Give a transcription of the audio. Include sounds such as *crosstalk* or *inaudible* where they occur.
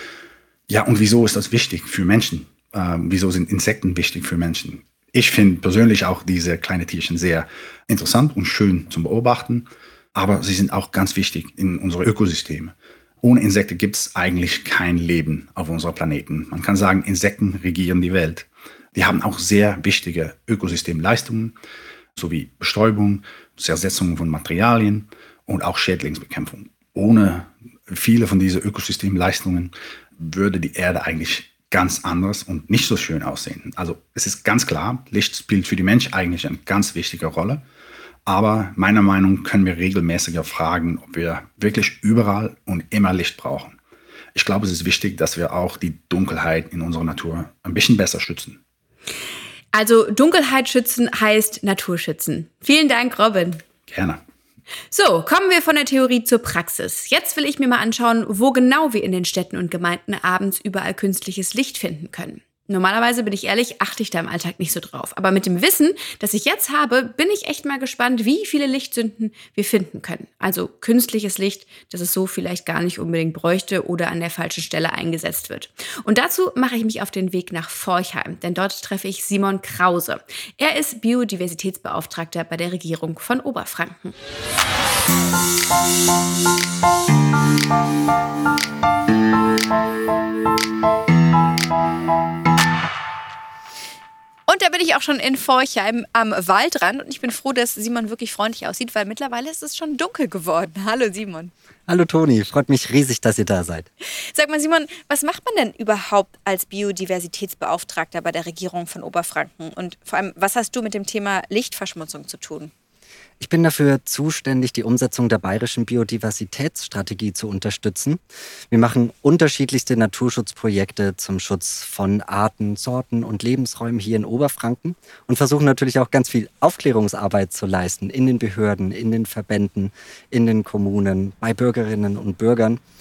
Ja, und wieso ist das wichtig für Menschen? Äh, wieso sind Insekten wichtig für Menschen? Ich finde persönlich auch diese kleinen Tierchen sehr interessant und schön zum Beobachten, aber sie sind auch ganz wichtig in unsere Ökosysteme. Ohne Insekten gibt es eigentlich kein Leben auf unserem Planeten. Man kann sagen, Insekten regieren die Welt. Die haben auch sehr wichtige Ökosystemleistungen, sowie Bestäubung, Zersetzung von Materialien und auch Schädlingsbekämpfung. Ohne viele von diesen Ökosystemleistungen würde die Erde eigentlich ganz anders und nicht so schön aussehen. Also es ist ganz klar, Licht spielt für die Menschen eigentlich eine ganz wichtige Rolle. Aber meiner Meinung nach können wir regelmäßiger fragen, ob wir wirklich überall und immer Licht brauchen. Ich glaube, es ist wichtig, dass wir auch die Dunkelheit in unserer Natur ein bisschen besser schützen. Also Dunkelheit schützen heißt Natur schützen. Vielen Dank, Robin. Gerne. So, kommen wir von der Theorie zur Praxis. Jetzt will ich mir mal anschauen, wo genau wir in den Städten und Gemeinden abends überall künstliches Licht finden können. Normalerweise bin ich ehrlich, achte ich da im Alltag nicht so drauf. Aber mit dem Wissen, das ich jetzt habe, bin ich echt mal gespannt, wie viele Lichtsünden wir finden können. Also künstliches Licht, das es so vielleicht gar nicht unbedingt bräuchte oder an der falschen Stelle eingesetzt wird. Und dazu mache ich mich auf den Weg nach Forchheim, denn dort treffe ich Simon Krause. Er ist Biodiversitätsbeauftragter bei der Regierung von Oberfranken. Und da bin ich auch schon in Forchheim am Waldrand und ich bin froh, dass Simon wirklich freundlich aussieht, weil mittlerweile ist es schon dunkel geworden. *laughs* Hallo Simon. Hallo Toni, freut mich riesig, dass ihr da seid. Sag mal Simon, was macht man denn überhaupt als Biodiversitätsbeauftragter bei der Regierung von Oberfranken? Und vor allem, was hast du mit dem Thema Lichtverschmutzung zu tun? Ich bin dafür zuständig, die Umsetzung der bayerischen Biodiversitätsstrategie zu unterstützen. Wir machen unterschiedlichste Naturschutzprojekte zum Schutz von Arten, Sorten und Lebensräumen hier in Oberfranken und versuchen natürlich auch ganz viel Aufklärungsarbeit zu leisten in den Behörden, in den Verbänden, in den Kommunen, bei Bürgerinnen und Bürgern,